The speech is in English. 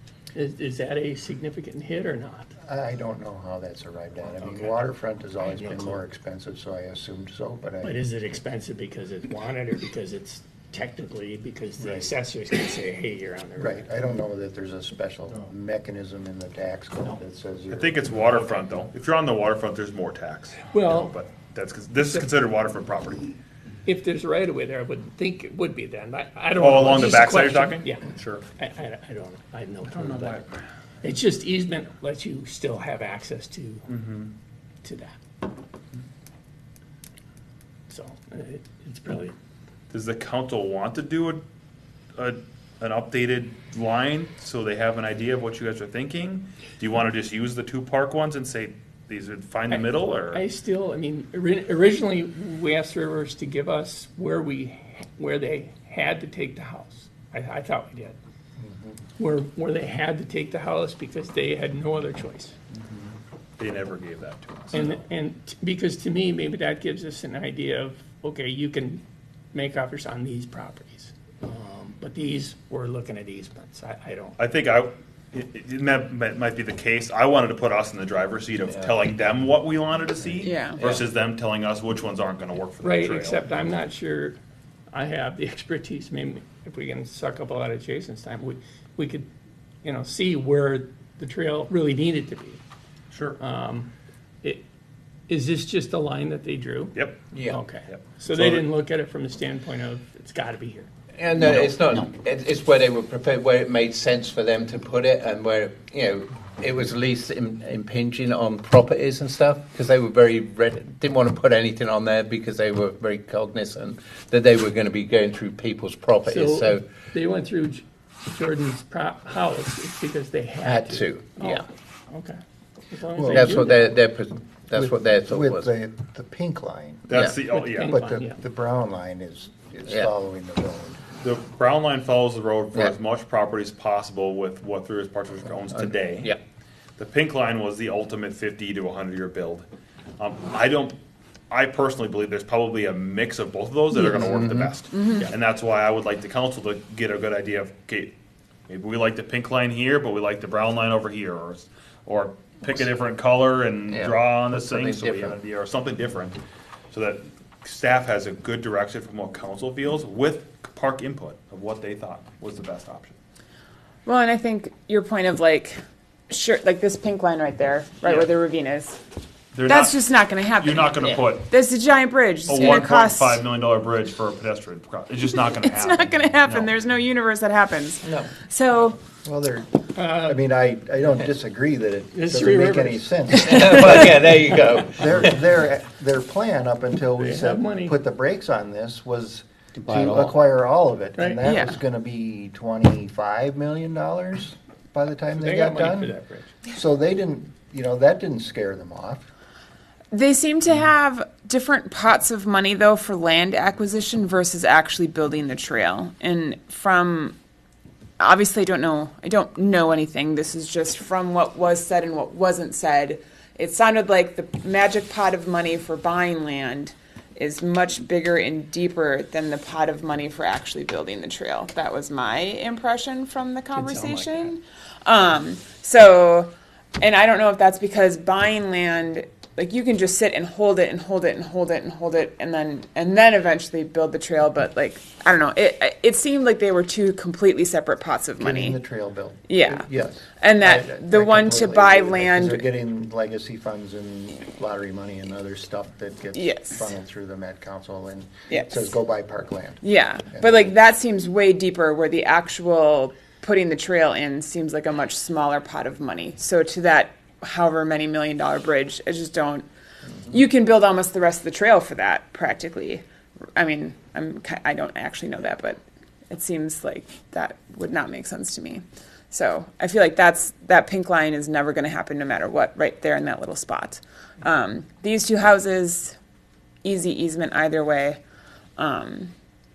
Is, is that a significant hit or not? I don't know how that's arrived at. I mean, Okay. waterfront has always Yeah, been cool. more expensive, so I assumed so, but But I, is it expensive because it's wanted or because it's technically, because the Right. assessors can say, hey, you're on the river? right, I don't know that there's a special mechanism in the tax code that says I you're. think it's waterfront though. If you're on the waterfront, there's more tax. Well- But that's, 'cause this is considered waterfront property. If there's right of way there, I wouldn't think it would be then. I, I don't. Oh, know. along the It's just a backside you're question. talking? Yeah. Sure. I, I, I don't, I have no clue about it. It's just easement lets you still have access to, to that. So it, it's probably, Does the council want to do a, a, an updated line so they have an idea of what you guys are thinking? Do you want to just use the two park ones and say, these would find the middle or? I still, I mean, ori- originally, we asked Rivers to give us where we, where they had to take the house. I, I thought we did. Where, where they had to take the house because they had no other choice. They never gave that to us. And, and t- because to me, maybe that gives us an idea of, okay, you can make offers on these properties. Um, But these, we're looking at easements. I, I don't, I think I, it, it might, might- might be the case, I wanted to put us in the driver's seat of telling them what we wanted to see. Yeah. Versus them telling us which ones aren't gonna work for the trail. right, except I'm not sure I have the expertise. Maybe if we can suck up a lot of Jason's time, we, we could, you know, see where the trail really needed to be. Sure, Um, It- Is this just a line that they drew? yep. Yeah. Okay. Yep. So So- they didn't look at it from the standpoint of, it's gotta be here. And uh, it's not. It, it's where they were prepared, where it made sense for them to put it, and where you know it was least Im- impinging on properties and stuff because they were very red, didn't want to put anything on there because they were very cognizant that they were going to be going through people's properties, so, So they went through J- Jordan's prop house it's because they had had to. to. Yeah, Oh, Okay. As long as that's they what do their their pres- that's what their thought With was. the, the pink line, That's Yeah. the, oh, yeah, Pink but line, the, yeah. the brown line is, is Yeah. following the road. the brown line follows the road for Yeah. Uh, as much property as possible with what Thruis Partridge owns today. yeah. The pink line was the ultimate fifty to hundred year build. Um, I don't, I personally believe there's probably a mix of both of those that are gonna Mm-hmm. work the best. And that's why I would like the council to get a good idea of, okay, maybe we like the pink line here, but we like the brown line over here, or, or pick a different color and Yeah. draw on this thing, Something so we have an different. idea, or something different. So that staff has a good direction from what council feels with park input of what they thought was the best option. Well, and I think your point of like, sure, like this pink line right there, right Yeah. where the ravine is, They're that's not- just not going to happen. You're not gonna put That's a giant bridge. It's a going one to point cost. five million dollar bridge for a pedestrian. cro- It's just not gonna It's happen. not going to happen. No. There's no universe that happens. No. So Well, there, I mean, I, I don't disagree that it There's doesn't uh, three make any rivers. sense. well, yeah, there you go. Their, their, their plan up until we They said, have money. put the brakes on this was buy it to all. acquire all of it. Right. And that Yeah. was gonna be twenty-five million dollars by the time They they got got money for done. that bridge. So they didn't, you know, that didn't scare them off. they seem to have different pots of money though for land acquisition versus actually building the trail. And from obviously I don't know I don't know anything. This is just from what was said and what wasn't said. It sounded like the magic pot of money for buying land is much bigger and deeper than the pot of money for actually building the trail. That was my impression from the conversation. Um, so and I don't know if that's because buying land like you can just sit and hold it and hold it and hold it and hold it and then and then eventually build the trail but like I don't know it it seemed like they were two completely separate pots of money. Getting the trail built. Yeah. Yes. And that- I- I- the I one to completely buy agree with that, 'cause They're land- getting legacy funds and lottery money and other stuff that Yes. gets funneled through the Met Council and Yes. says, go buy park land. Yeah, but like that seems way deeper where the actual putting the trail in seems like a much smaller pot of money. So to that however many million dollar bridge, I just don't you can build almost the rest of the trail for that practically. I mean, I'm ki- I don't actually know that, but it seems like that would not make sense to me. So I feel like that's that pink line is never going to happen no matter what right there in that little spot. Um, these two houses, easy easement either way. So